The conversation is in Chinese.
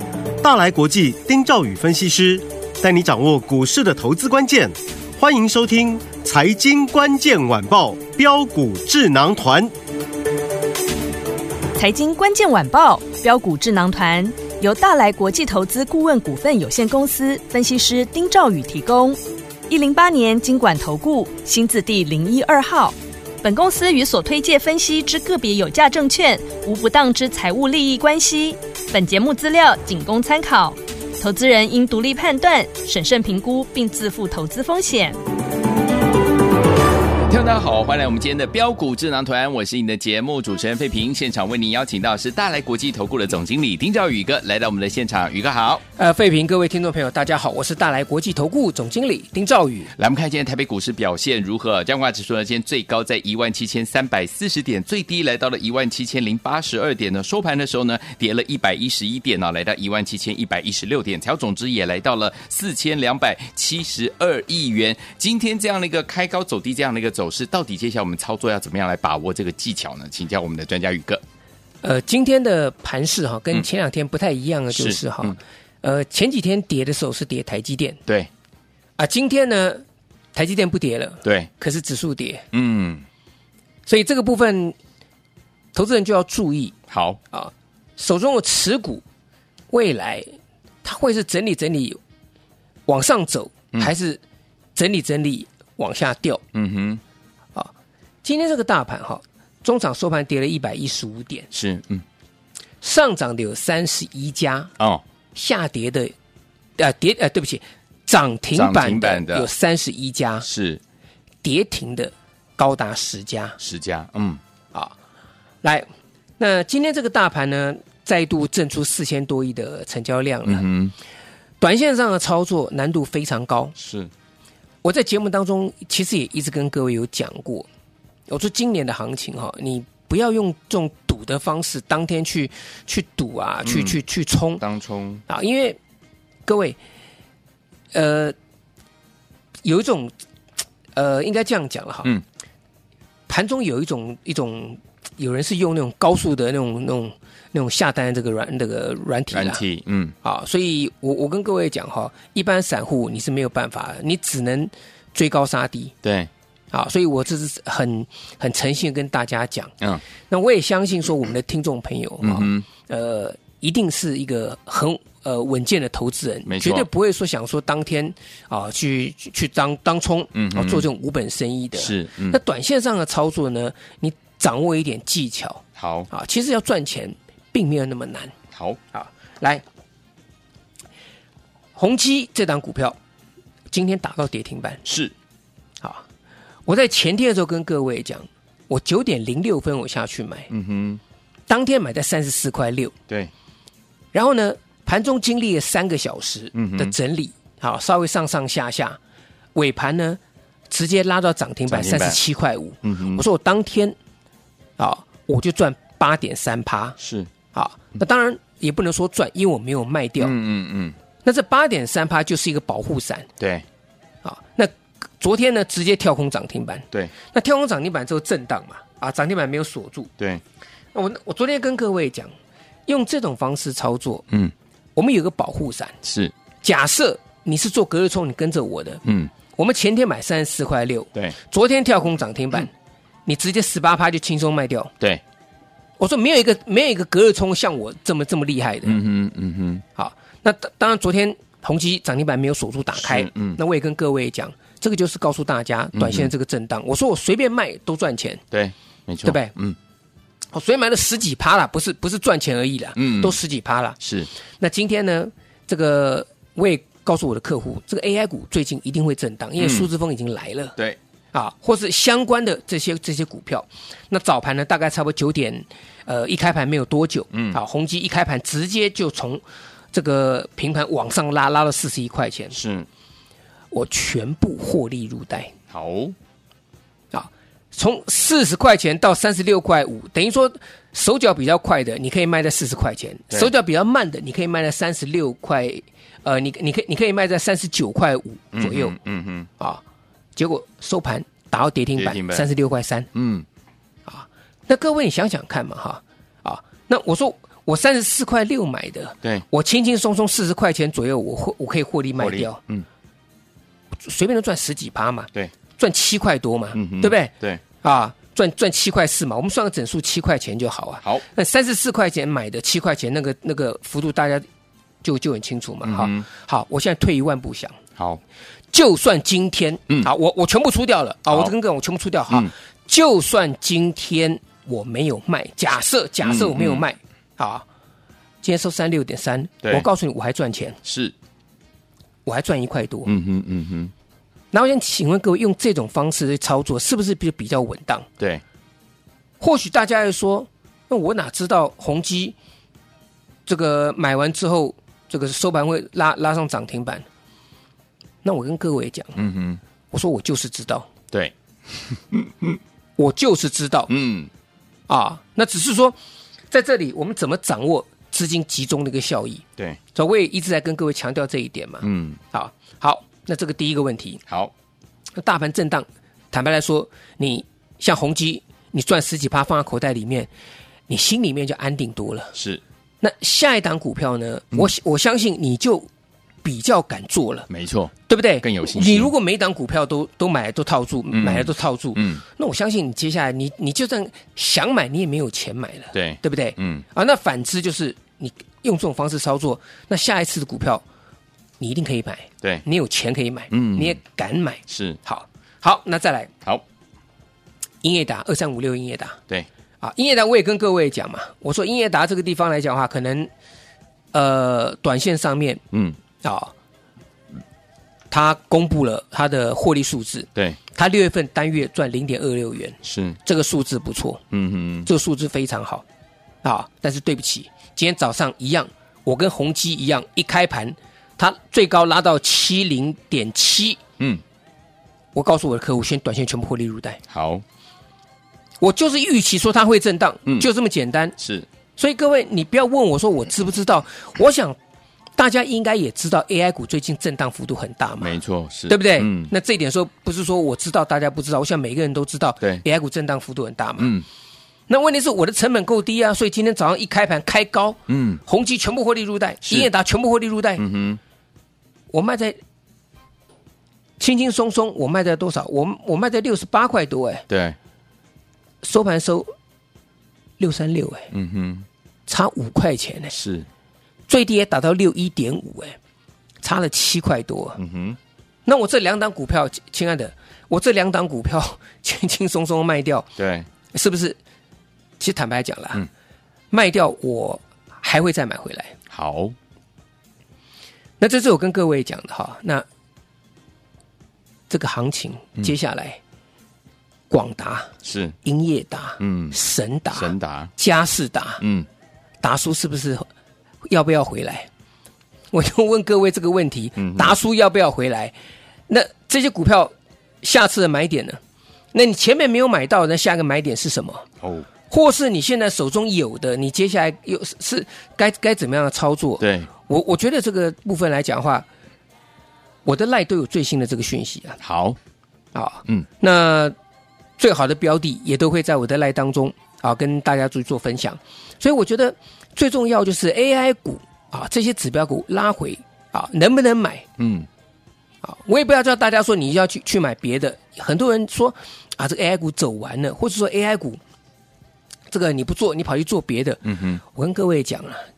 大来国际丁兆宇分析师带你掌握股市的投资关键。欢迎收听《财经关键晚报》标股智囊团。财经关键晚报标股智囊团由大来国际投资顾问股份有限公司分析师丁兆宇提供。一零八年经管投顾新字第零一二号。本公司与所推介分析之个别有价证券无不当之财务利益关系。本节目资料仅供参考，投资人应独立判断、审慎评估并自负投资风险。听众大家好，欢迎来我们今天的标股智囊团，我是你的节目主持人费平，现场为您邀请到是大来国际投顾的总经理丁兆宇哥来到我们的现场，宇哥好。呃，费评各位听众朋友，大家好，我是大来国际投顾总经理丁兆宇。来，我们看今天台北股市表现如何？加挂指数呢，今天最高在一万七千三百四十点，最低来到了一万七千零八十二点呢。收盘的时候呢，跌了一百一十一点啊，来到一万七千一百一十六点，调总值也来到了四千两百七十二亿元。今天这样的一个开高走低这样的一个走势，到底接下来我们操作要怎么样来把握这个技巧呢？请教我们的专家宇哥。呃，今天的盘势哈、跟前两天不太一样的就是哈、嗯呃，前几天跌的时候是跌台积电对啊，今天呢，台积电不跌了，对，可是指数跌，嗯，所以这个部分投资人就要注意好，啊，手中的持股未来它会是整理整理往上走，还是整理整理往下掉？嗯哼，今天这个大盘哈、中场收盘跌了一百一十五点，是，嗯，上涨的有三十一家，哦，下跌的，呃跌呃对不起，涨停涨板停板的的有三十一家，是跌停的高达十家。十家，嗯，来，那今天这个大盘呢，再度震出四千多亿的成交量了。嗯，短线上的操作难度非常高，是，我在节目当中其实也一直跟各位有讲过，我说今年的行情哈、你不要用这种赌的方式，当天去去赌啊，嗯去去去冲当冲，啊，因为各位，呃，有一种呃，应该这样讲了哈，嗯，盘中有一种一种，有人是用那种高速的那种那种那种下单的这个软那个软体啦软体，嗯，啊，所以我我跟各位讲哈，一般散户你是没有办法，你只能追高杀低对，啊，所以我这是很很诚信地跟大家讲，嗯，那我也相信说我们的听众朋友嗯哈，哼，呃，一定是一个很呃稳健的投资没人，错绝对不会说想说当天啊去去去当当冲，嗯啊哼做这种无本生意的。，是，嗯那，短线上的操作呢，你掌握一点技巧好，啊，其实要赚钱并没有那么难。好，来，宏基这档股票今天打到跌停板是，啊！我在前天的时候跟各位讲，我九点零六分我下去买，嗯哼，当天买在三十四块六，对，然后呢，盘中经历了三个小时嗯哼的整理，好、稍微上上下下，尾盘呢直接拉到涨停板涨停三板十七块五。嗯哼我，说我当天啊，我就赚八点三趴是，啊！那当然也不能说赚，因为我没有卖嗯掉。嗯嗯，那这八点三趴就是一个保护伞对啊。那昨天呢，直接跳空涨停板，对那跳空涨停板之后震荡嘛，啊，涨停板没有锁住。对，那我我昨天跟各位讲，用这种方式操作，嗯，我们有个保护伞。是，假设你是做隔日冲，你跟着我的，嗯，我们前天买三十四块六，对昨天跳空涨停嗯板，你直接十八趴就轻松卖掉。对，我说没有一个没有一个隔日冲像我这么这么厉害的。嗯哼嗯哼，好，那当当然昨天宏基涨停板没有锁住打开是，嗯那我也跟各位讲，这个就是告诉大家短线的这个震嗯荡。我说我随便卖都赚钱，对，没错，对不对嗯，我随便买了十几趴啦，不是不是赚钱而已啦，嗯都十几趴啦。是，那今天呢，这个我也告诉我的客户，这个 AI 股最近一定会震荡，因为嗯数字风已经来了、对，啊，或是相关的这些这些股票。那早盘呢，大概差不多九点，呃，一开盘没有多久，嗯，啊，宏基一开盘直接就从这个平盘往上拉，拉到四十一块钱，是，我全部获利入袋好，啊。从四十块钱到三十六块五，等于说手脚比较快的，你可以卖在四十块钱；对手脚比较慢的，你可以卖在三十六块，呃，你你可以你可以卖在三十九块五左右、嗯哼，啊。结果收盘打到跌停跌停板板三十六块三，嗯，那各位你想想看嘛，哈，啊，那我说我三十四块六买的，对，我轻轻松松四十块钱左右，我获我可以获利卖获利掉，，嗯，随便都赚十几趴嘛，对，赚七块多嘛，嗯哼对不对？对，啊，赚赚七块四嘛，我们算个整数七块钱就好啊。好，那三十四块钱买的七块钱那个那个幅度，大家就就很清楚嘛。哈、嗯哼好，我现在退一万步想，好，就算今天，嗯好，我我全部出掉了啊，好我跟各位我全部出掉哈、嗯就算今天我没有卖，假嗯设假设我没有卖，好，今天收三六点三，对我告诉你我还赚钱，是，我还赚一块多。嗯哼，嗯哼，那我想请问各位，用这种方式去操作，是不是比比较稳当？对，或许大家会说，那我哪知道宏基这个买完之后，这个收盘会拉拉上涨停板？那我跟各位讲，嗯哼，我说我就是知道，对，我就是知道嗯，啊。那只是说，在这里我们怎么掌握资金集中的一个效益？对，所以我也一直在跟各位强调这一点嘛。嗯，好，好，那这个第一个问题，好，那大盘震荡，坦白来说，你像宏基，你赚十几趴放在口袋里面，你心里面就安定多了。是，那下一档股票呢？嗯我我相信你就比较敢做了，没错，对不对？更有信心你如果每一档股票都都买都套住，买了都套住，嗯，那我相信你接下来你你就算想买，你也没有钱买了，对，对不对？嗯，啊，那反之就是你用这种方式操作，那下一次的股票你一定可以买，对，你有钱可以买，嗯你也敢买。是，好，好，那再来好，英业达二三五六英业达，对，啊，英业达我也跟各位讲嘛，我说英业达这个地方来讲的话，可能呃，短线上面嗯，啊，它公布了它的获利数字，对，它六月份单月赚零点二六元，是，这个数字不错，嗯哼，这个数字非常好啊。但是对不起，今天早上一样，我跟宏基一样，一开盘它最高拉到七零点七，嗯，我告诉我的客户，先短线全部获利入袋，好，我就是预期说它会震荡，嗯就这么简单。是，所以各位，你不要问我说我知不知道，我想大家应该也知道 AI 股最近震荡幅度很大嘛，没错，是，对不对？嗯，那这一点说不是说我知道大家不知道，我想每个人都知道，对 AI 股震荡幅度很大嘛。嗯，那问题是我的成本够低啊，所以今天早上一开盘开高，嗯，宏基全部获利入袋，是英业达全部获利入袋，嗯哼，我卖在轻轻松松，我卖在多少？我我卖在六十八块多哎，对，收盘收六三六哎，嗯哼，差五块钱哎。是，最低也打到六一点五，哎，差了七块多。嗯哼，那我这两档股票，亲亲爱的，我这两档股票 轻轻松松卖掉，对，是不是？其实坦白讲啦，嗯卖掉我还会再买回来。好，那这是我跟各位讲的哈。那这个行情嗯接下来，广达、是，英业达、嗯，神达、神达，嘉士达、嗯，达叔是不是要不要回来？我就问各位这个问题嗯哼：达叔要不要回来？那这些股票下次的买点呢？那你前面没有买到，那下一个买点是什么？哦，或是你现在手中有的，你接下来又是是该该怎么样的操作？对，我我觉得这个部分来讲的话，我的赖都有最新的这个讯息啊好，啊，嗯，那最好的标的也都会在我的赖当中啊，跟大家去做分享。所以我觉得最重要就是 AI 股啊，这些指标股拉回啊，能不能买嗯，啊？我也不要叫大家说你要去去买别的，很多人说啊，这个 AI 股走完了，或者说 AI 股这个你不做，你跑去做别的。嗯哼，我跟各位讲了、